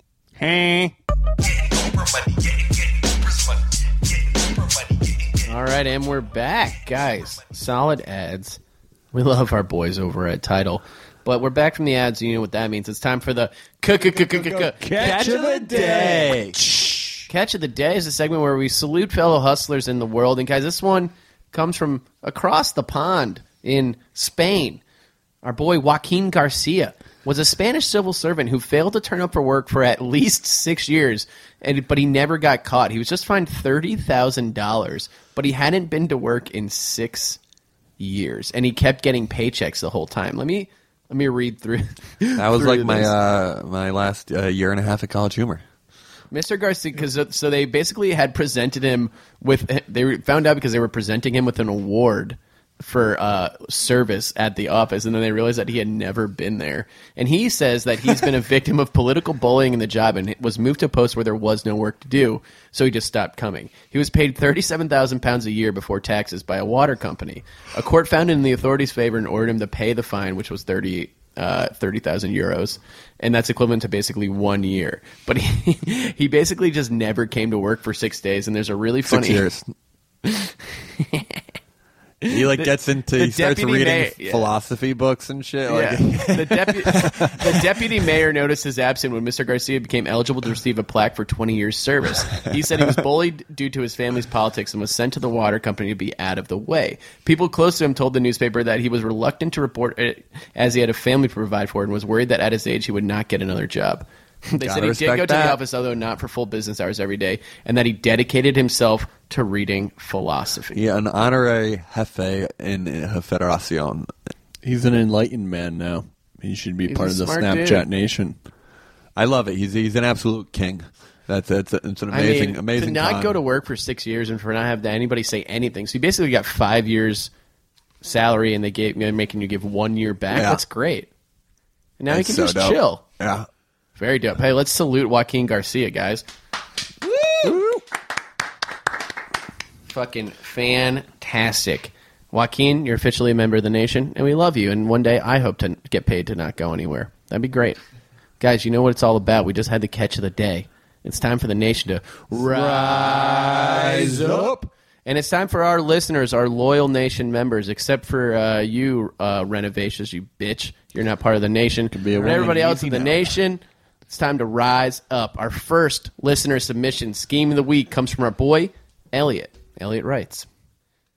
All right, and we're back, guys. Solid ads. We love our boys over at Title, but we're back from the ads. You know what that means? It's time for the c- c- c- c- c- catch of the day. Catch of the day is a segment where we salute fellow hustlers in the world. And guys, this one comes from across the pond in Spain. Our boy Joaquin Garcia was a Spanish civil servant who failed to turn up for work for at least six years, and but he never got caught. He was just fined thirty thousand dollars, but he hadn't been to work in six years, and he kept getting paychecks the whole time. Let me let me read through. That was through like my this. uh, my last uh, year and a half at College Humor. Mr. Garcia, because so they basically had presented him with they found out because they were presenting him with an award for uh, service at the office, and then they realized that he had never been there. And he says that he's been a victim of political bullying in the job and was moved to a post where there was no work to do, so he just stopped coming. He was paid thirty-seven thousand pounds a year before taxes by a water company. A court found it in the authorities' favor and ordered him to pay the fine, which was thirty uh, thirty thousand euros, and that's equivalent to basically one year. But he he basically just never came to work for six days, and there's a really funny Six years. He like gets into the he starts deputy reading mayor- yeah. philosophy books and shit. Yeah. Like, the, depu- the deputy mayor noticed his absence when Mr. Garcia became eligible to receive a plaque for 20 years' service. He said he was bullied due to his family's politics and was sent to the water company to be out of the way. People close to him told the newspaper that he was reluctant to report it as he had a family to provide for and was worried that at his age he would not get another job. They said he did respect go to that. the office, although not for full business hours every day, and that he dedicated himself to reading philosophy. yeah, an honorary jefe in uh, Federacion. He's an enlightened man now. He should be He's part a of the smart Snapchat dude. nation. I love it. He's he's an absolute king. That's that's it's an I amazing mean, amazing. to not con. go to work for six years and for not have anybody say anything. So you basically got five years salary, and they gave they're making you give one year back. Yeah. That's great. And now That's you can so just dope. chill. Yeah. Very dope. Hey, let's salute Joaquin Garcia, guys. Fucking fantastic. Joaquin, you're officially a member of the nation, and we love you. And one day I hope to get paid to not go anywhere. That'd be great. Guys, you know what it's all about. We just had the catch of the day. It's time for the nation to rise up. And it's time for our listeners, our loyal nation members, except for uh, you, uh, renovations, you bitch. You're not part of the nation. Could be a but woman everybody else easy in the now. nation, it's time to rise up. Our first listener submission scheme of the week comes from our boy, Elliot. Elliot writes.